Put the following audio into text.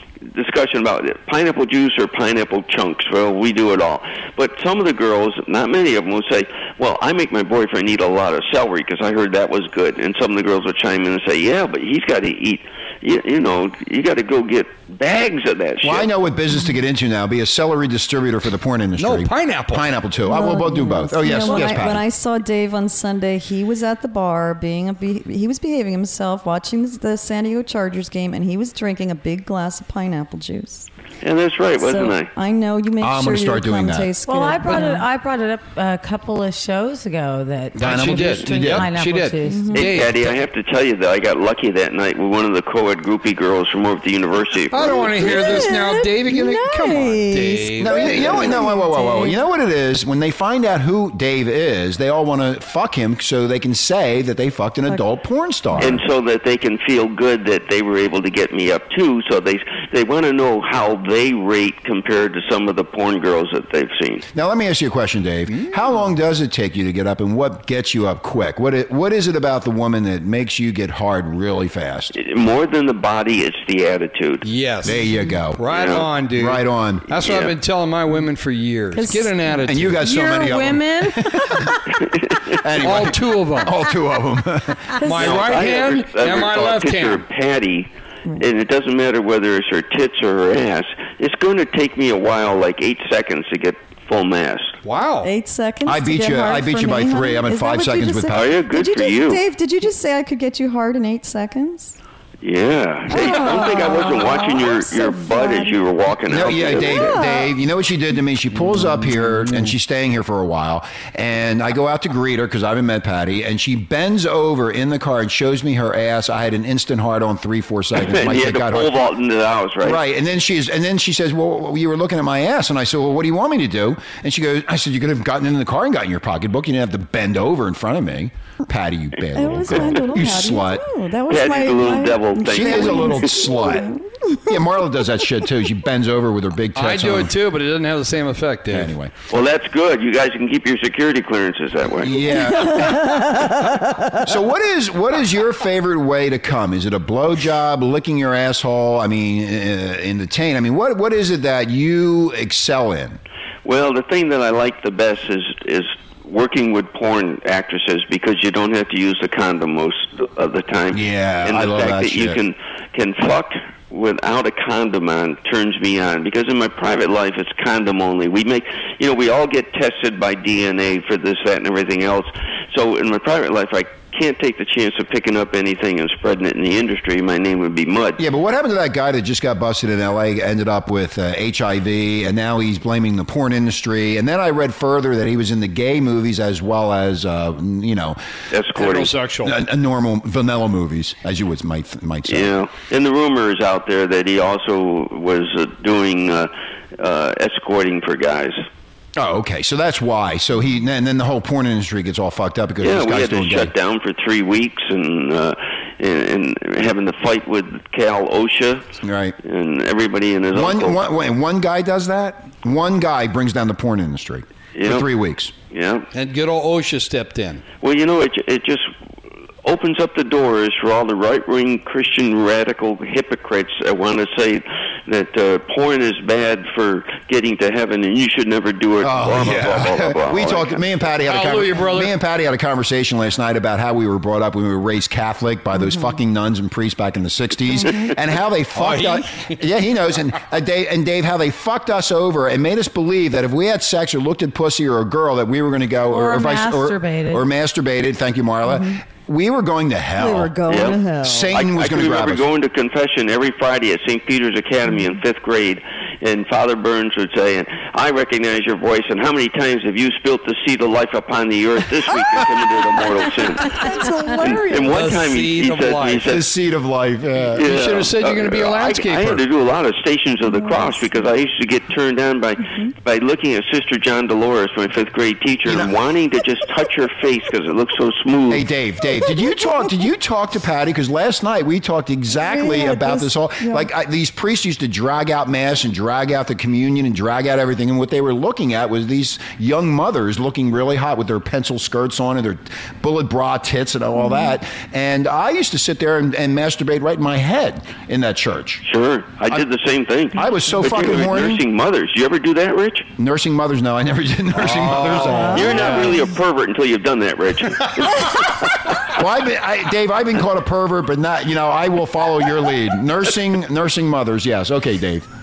discussion about it. pineapple juice or pineapple chunks. Well, we do it all, but some of the girls, not many of them, will say, "Well, I make my boyfriend eat a lot of celery because I heard that was good," and some of the girls will chime in and say, "Yeah, but he's got to eat." You, you know, you got to go get bags of that shit. Well, I know what business to get into now. Be a celery distributor for the porn industry. No, pineapple. Pineapple too. I will both do both. Oh You yes, know, when, yes, I, Pat. when I saw Dave on Sunday, he was at the bar being a be- he was behaving himself, watching the San Diego Chargers game, and he was drinking a big glass of pineapple juice. Yeah, that's right, wasn't so I? know you make I'm sure gonna start your doing cum that. tastes Well, good. I brought you it. Uh-huh. know. I brought it up a couple of shows ago that Dynamo She juice? did. You did? Mm-hmm. Pineapple She did. juice. Mhm. Hey, Dave, Daddy, I have to tell you that I got lucky that night with one of the co-ed groupie girls from over at the university. I don't want to hear this now, Dave. You're gonna, Come on, Nice. Dave. No, you, you know what? No, whoa, whoa, whoa, whoa. Dave. You know what it is? When they find out who Dave is, they all want to fuck him so they can say that they fucked an adult porn star. And so that they can feel good that they were able to get me up too. So they they want to know how they rate compared to some of the porn girls that they've seen. now, let me ask you a question, Dave. How long does it take you to get up, and what gets you up quick? What it, What is it about the woman that makes you get hard really fast? More than the body, it's the attitude. Yes. There you go. Right Yeah. on, dude. Right on. That's what I've Yeah. been telling my women for years. Get an attitude. And you got so Your many of women. them. Anyway, all two of them. all two of them. my I right hand ever, I ever and my saw a left picture hand. Mm. of Patty, and it doesn't matter whether it's her tits or her ass. It's going to take me a while, like eight seconds, to get full mass. Wow. Eight seconds. I to beat get you- hard I beat for you by me, three. honey? I'm at Is that five what seconds just with said? Pat. Oh, yeah, good did you for just, you. Dave, did you just say I could get you hard in eight seconds? Yeah. Hey, don't think I wasn't watching your, so your butt fun. as you were walking No, out. yeah, the other Dave, day. Dave, you know what she did to me? She pulls up here and she's staying here for a while. And I go out to greet her because I haven't met Patty. And she bends over in the car and shows me her ass. I had an instant hard on three, four seconds. And My you dick had to got pole hard. vault into the house, right? Right. And then she's and then she says, Well, you were looking at my ass. And I said, Well, what do you want me to do? And she goes, I said, You could have gotten in the car and gotten your pocketbook. You didn't have to bend over in front of me. Patty, you bad That Oh, little was girl. my little you Patty. slut. Oh, that was Patty's my a little my- devil thing. She is a little slut. Yeah, Marla does that shit too. She bends over with her big tits. I do on. it too, but it doesn't have the same effect, Dave. Anyway. Well, that's good. You guys can keep your security clearances that way. Yeah. so what is what is your favorite way to come? Is it a blowjob, licking your asshole? I mean, uh, in the taint. I mean, what what is it that you excel in? Well, the thing that I like the best is is working with porn actresses because you don't have to use the condom most of the time. Yeah, and the I love fact that that, you shit. can can fuck without a condom on turns me on because in my private life it's condom only. We make you know we all get tested by DNA for this that and everything else. So in my private life I can't take the chance of picking up anything and spreading it in the industry. My name would be mud. Yeah, but what happened to that guy that just got busted in L.A. ended up with uh, HIV, and now he's blaming the porn industry. And then I read further that he was in the gay movies as well as uh, you know, Escorting. Heterosexual. a, a normal vanilla movies, as you would might might say. Yeah, and the rumor is out there that he also was uh, doing uh, uh, escorting for guys. Oh, okay. So that's why. So he and then the whole porn industry gets all fucked up because Yeah, this we guy's had to doing shut gay. down for three weeks, and uh, and, and having to fight with Cal OSHA, Right. and everybody in his One, uncle. one, one- one guy does that. One guy brings down the porn industry for Yep. three weeks. Yeah, And good old OSHA stepped in. well, you know, it it just opens up the doors for all the right wing Christian radical hypocrites that want to say that uh, porn is bad for getting to heaven, and you should never do it. blah, blah, blah, blah, blah, blah, Oh, we all that talked. kind of- Me and Patty had a Hallelujah, brother. Me and Patty had a conversation last night about how we were brought up when we were raised Catholic by those fucking nuns and priests back in the '60s, and how they fucked he- us. Yeah, he knows. And uh, Dave, and Dave, how they fucked us over and made us believe that if we had sex or looked at pussy or a girl, that we were going to go Or vice- masturbated. or, masturbated. Thank you, Marla. We were going to hell. We were going Yeah. to hell. Satan I, was going I can to grab remember us. going to confession every Friday at St. Peter's Academy in fifth grade, and Father Burns would say, "And I recognize your voice, and how many times have you spilt the seed of life upon the earth this week and committed a mortal sin?" That's And, hilarious. and one The time he, seed he of said, he life. said, the seed of life. yeah. yeah, should have said you're gonna be a uh, I- I, landscaper. had to do a lot of Stations of the Cross because I used to get turned on by by looking at Sister John Dolores, my fifth grade teacher, You know- and wanting to just touch her face because it looked so smooth. Hey Dave, Dave, did you talk? Did you talk to Patty? Because last night we talked exactly Yeah, about this- this whole yeah. like I, these priests used to drag out mass and drag out the communion and drag out everything, and what they were looking at was these young mothers looking really hot with their pencil skirts on and their bullet bra tits and all that. Mm-hmm. And I used to sit there and, and masturbate right in my head in that church. Sure, I, did the same thing. I was so But you fucking were horny. Nursing mothers, you ever do that, Rich? Nursing mothers? No, I never did nursing mothers. Oh. You're not really a pervert until you've done that, Rich. Well, I've been, I, Dave, I've been called a pervert, but not. You know, I will follow your lead. Nursing, nursing mothers. Yes. Okay, Dave.